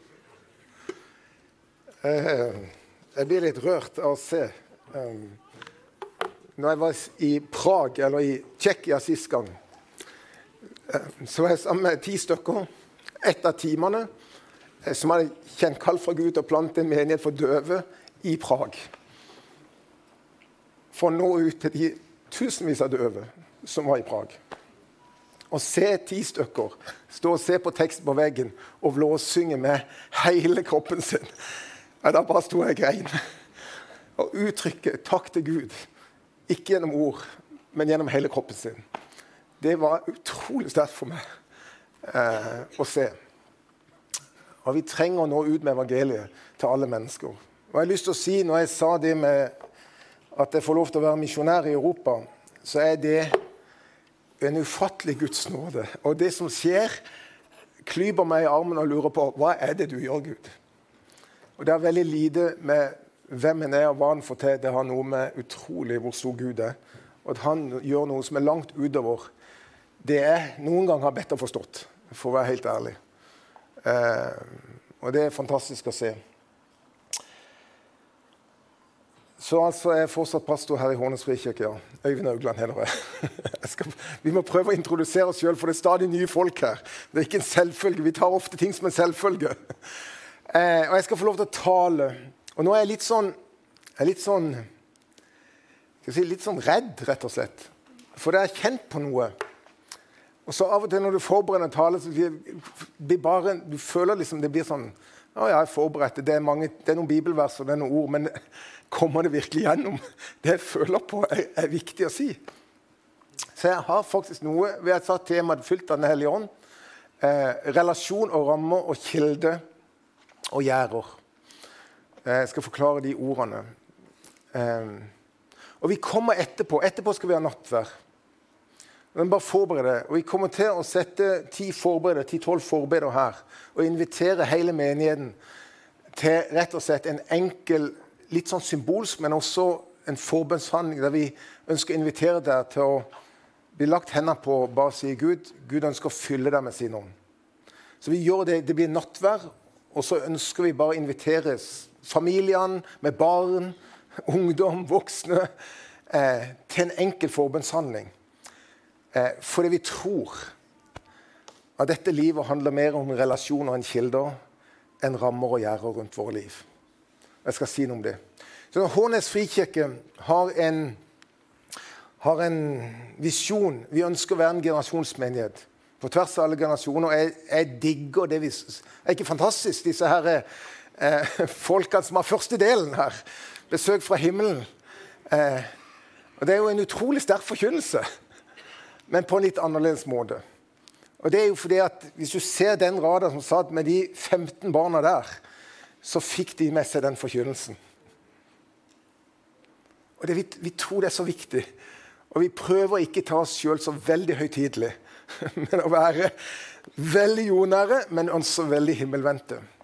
Eh, jeg blir litt rørt av å se eh, Når jeg var i Prag, eller i Tsjekkia sist gang, eh, så var jeg sammen med ti stykker. Et av timene som hadde kjent kall fra Gud og plantet en menighet for døve i Prag. For å nå ut til de tusenvis av døve som var i Prag. Å se ti stykker stå og se på teksten på veggen og blåsynge med hele kroppen sin ja, Da bare sto jeg og grein. Og uttrykke takk til Gud, ikke gjennom ord, men gjennom hele kroppen sin, det var utrolig sterkt for meg eh, å se. Og Vi trenger å nå ut med evangeliet til alle mennesker. Og jeg har lyst til å si, Når jeg sa det med at jeg får lov til å være misjonær i Europa, så er det en ufattelig Guds nåde. Og det som skjer, klyper meg i armen og lurer på hva er det du gjør, Gud? Og Det har veldig lite med hvem en er og hva han får til. Det har noe med utrolig hvor stor Gud er. Og at han gjør noe som er langt utover det jeg noen gang har bedt og forstått, for å være helt ærlig. Eh, og det er fantastisk å se. Så altså er jeg fortsatt pastor her i Hånes frikirke. ja. Øyvind Augland heter jeg. vi må prøve å introdusere oss sjøl, for det er stadig nye folk her. Det er ikke en selvfølge. Vi tar ofte ting som en selvfølge. Eh, og jeg skal få lov til å tale. Og nå er jeg litt sånn, jeg er litt sånn skal si, Litt sånn redd, rett og slett. For det er kjent på noe. Og så av og til når du forbereder en tale, så blir bare, du føler liksom det blir sånn Å, jeg er forberedt. Det er, mange, det er noen bibelvers og det er noen ord. men kommer det virkelig gjennom det jeg føler på, er, er viktig å si. Så jeg har faktisk noe ved et satt tema fylt av Den hellige ånd. Eh, relasjon og rammer og kilde og gjerder. Eh, jeg skal forklare de ordene. Eh, og vi kommer etterpå. Etterpå skal vi ha nattverd. Men bare forberede. Og Vi kommer til å sette ti forberedere, ti-tolv forberedere her og invitere hele menigheten til rett og slett en enkel litt sånn symbolsk, men også en forbønnshandling der vi ønsker å invitere deg til å bli lagt hendene på og bare si Gud, Gud ønsker å fylle deg med sin ånd. Så vi gjør det, det blir nattvær, og så ønsker vi bare å invitere familiene med barn, ungdom, voksne eh, til en enkel forbønnshandling. Eh, fordi vi tror at dette livet handler mer om relasjoner enn kilder, enn rammer og gjerder rundt våre liv. Jeg skal si noe om det. Så Hånes frikirke har en, har en visjon. Vi ønsker å være en generasjonsmenighet på tvers av alle generasjoner. Jeg, jeg digger det vi Er ikke fantastisk, disse her, eh, folkene som har første delen her? Besøk fra himmelen. Eh, og Det er jo en utrolig sterk forkynnelse, men på en litt annerledes måte. Og det er jo fordi at Hvis du ser den rada som satt med de 15 barna der, så fikk de med seg den forkynnelsen. Og det, vi, vi, tror det er så viktig. Og vi prøver ikke å ta oss sjøl så veldig høytidelig, men å være veldig jordnære, men også veldig himmelvendte.